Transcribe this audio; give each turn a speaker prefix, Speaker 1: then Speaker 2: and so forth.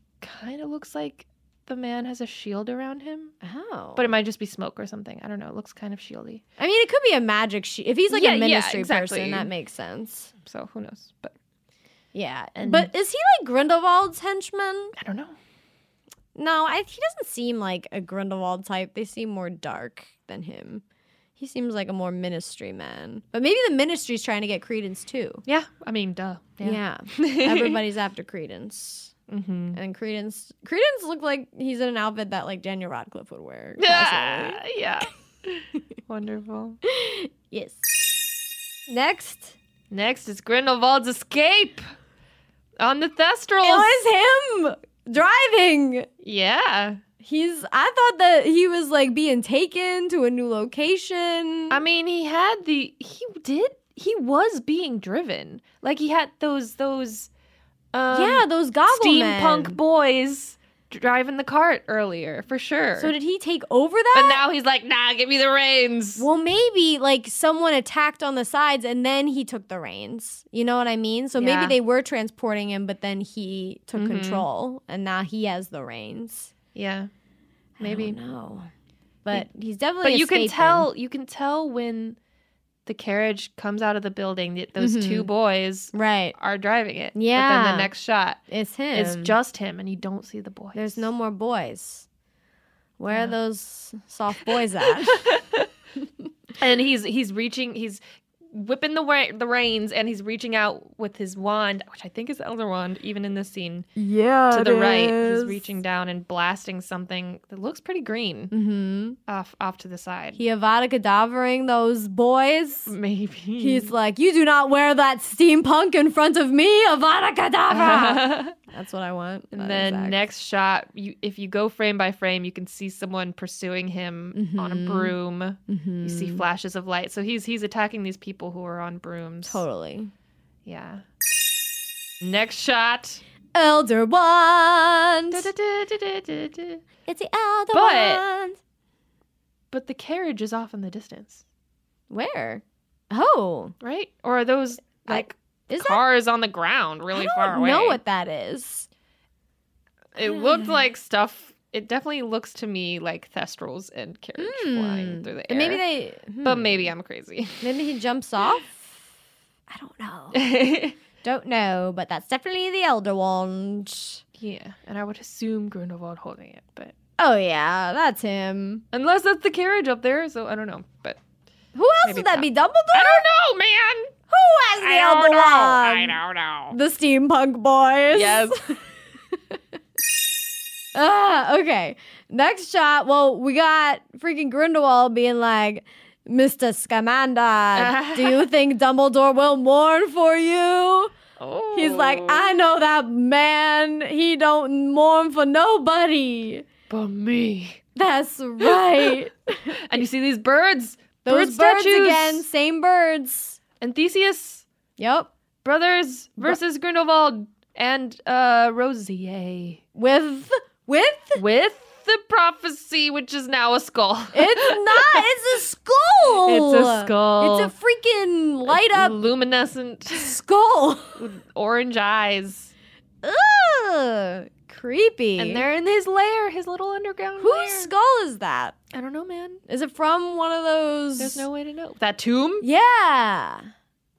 Speaker 1: kind of looks like the man has a shield around him.
Speaker 2: oh.
Speaker 1: But it might just be smoke or something. I don't know. It looks kind of shieldy.
Speaker 2: I mean, it could be a magic sheet. If he's like
Speaker 1: Yeah,
Speaker 2: a
Speaker 1: yeah,
Speaker 2: ministry person,
Speaker 1: exactly.
Speaker 2: that makes sense.
Speaker 1: So who knows? But
Speaker 2: Yeah.
Speaker 1: And-
Speaker 2: but is he like Grindelwald's henchman?
Speaker 1: I don't know.
Speaker 2: No, I, he doesn't seem like a Grindelwald type. They seem more dark than him. He seems like a more ministry man. But maybe the ministry's trying to get credence too.
Speaker 1: Yeah. I mean, duh.
Speaker 2: Yeah. Everybody's after credence.
Speaker 1: mm-hmm.
Speaker 2: And credence credence looked like he's in an outfit that like Daniel Radcliffe would wear.
Speaker 1: Yeah. Yeah. Wonderful.
Speaker 2: possibly. yes. Next.
Speaker 1: Next is Grindelwald's escape on the Thestrals.
Speaker 2: It was Oh, him driving.
Speaker 1: yeah.
Speaker 2: He's I thought that he was like being taken to a new location.
Speaker 1: I mean, he had the he did he was being driven. Like he had those those um,
Speaker 2: yeah, those goggle
Speaker 1: steampunk
Speaker 2: men.
Speaker 1: boys driving the cart earlier for sure.
Speaker 2: So did he take over that?
Speaker 1: but now he's like, nah, give me the reins.
Speaker 2: Well, maybe like someone attacked on the sides and then he took the reins. You know what I mean? So
Speaker 1: Yeah.
Speaker 2: maybe they were transporting him, but then he took
Speaker 1: Mhm.
Speaker 2: control and now he has the reins.
Speaker 1: Yeah, maybe.
Speaker 2: No. But he's definitely.
Speaker 1: but you can
Speaker 2: escaping.
Speaker 1: tell you can tell when the carriage comes out of the building that those
Speaker 2: Mm-hmm.
Speaker 1: two boys
Speaker 2: Right.
Speaker 1: are driving it. But then
Speaker 2: Yeah.
Speaker 1: the next shot
Speaker 2: It's him.
Speaker 1: is just him, and you don't see the boys.
Speaker 2: There's no more boys. Where
Speaker 1: Yeah.
Speaker 2: are those soft boys at?
Speaker 1: and he's he's reaching he's whipping the re- the reins and he's reaching out with his wand which i think is elder wand even in this scene
Speaker 2: yeah.
Speaker 1: to the right he's reaching down and blasting something that looks pretty green
Speaker 2: Mm-hmm.
Speaker 1: off off to the side
Speaker 2: He Avada Kedavering those boys.
Speaker 1: maybe
Speaker 2: He's like, you do not wear that steampunk in front of me, Avada Kedavra. That's what I want.
Speaker 1: and then next shot you if you go frame by frame you can see someone pursuing him on a
Speaker 2: Mhm.
Speaker 1: broom you see
Speaker 2: Mhm.
Speaker 1: flashes of light so he's he's attacking these people who are on brooms
Speaker 2: totally
Speaker 1: yeah next shot
Speaker 2: Elder Wand.
Speaker 1: Da-da-da-da-da-da.
Speaker 2: It's the Elder
Speaker 1: But-
Speaker 2: Wand.
Speaker 1: but the carriage is off in the distance
Speaker 2: Where? Oh,
Speaker 1: right or are those
Speaker 2: I-
Speaker 1: like
Speaker 2: is
Speaker 1: cars on the ground
Speaker 2: that?
Speaker 1: really
Speaker 2: I
Speaker 1: far
Speaker 2: don't
Speaker 1: away
Speaker 2: know what that is.
Speaker 1: It looked like stuff it definitely looks to me like thestrals and carriage flying through the air.
Speaker 2: And Hmm. maybe they.
Speaker 1: but
Speaker 2: hmm.
Speaker 1: maybe I'm crazy.
Speaker 2: Maybe he jumps off. I don't know.
Speaker 1: yeah,
Speaker 2: Don't know, but that's definitely the Elder Wand.
Speaker 1: and I would assume Grindelwald holding it, but
Speaker 2: Oh yeah, that's him.
Speaker 1: unless that's the carriage up there, so I don't know. But
Speaker 2: Who else
Speaker 1: Maybe
Speaker 2: would that
Speaker 1: it's
Speaker 2: be? Dumbledore?
Speaker 1: I don't know, man.
Speaker 2: Who has the
Speaker 1: I
Speaker 2: Elder
Speaker 1: don't know. I don't
Speaker 2: Wand?
Speaker 1: know.
Speaker 2: The steampunk boys.
Speaker 1: Yes.
Speaker 2: Ah, okay. Next shot. Well, we got freaking Grindelwald being like, Mr. Scamander, do you think Dumbledore will mourn for you?
Speaker 1: Oh.
Speaker 2: He's like, I know that man. He don't mourn for nobody.
Speaker 1: but me.
Speaker 2: That's right.
Speaker 1: And you see these birds, bird
Speaker 2: Those birds
Speaker 1: statues.
Speaker 2: again, same birds.
Speaker 1: and Theseus
Speaker 2: Yep.
Speaker 1: brothers versus Grindelwald and uh Rosier
Speaker 2: With with
Speaker 1: with the prophecy, which is now a skull.
Speaker 2: it's not, it's a skull.
Speaker 1: It's a skull.
Speaker 2: It's a freaking light up
Speaker 1: luminescent
Speaker 2: skull.
Speaker 1: with orange eyes.
Speaker 2: Ugh, creepy.
Speaker 1: And they're in his lair, his little underground
Speaker 2: Whose
Speaker 1: lair.
Speaker 2: skull is that?
Speaker 1: I don't know, man.
Speaker 2: Is it from one of those?
Speaker 1: There's no way to know. That tomb?
Speaker 2: Yeah.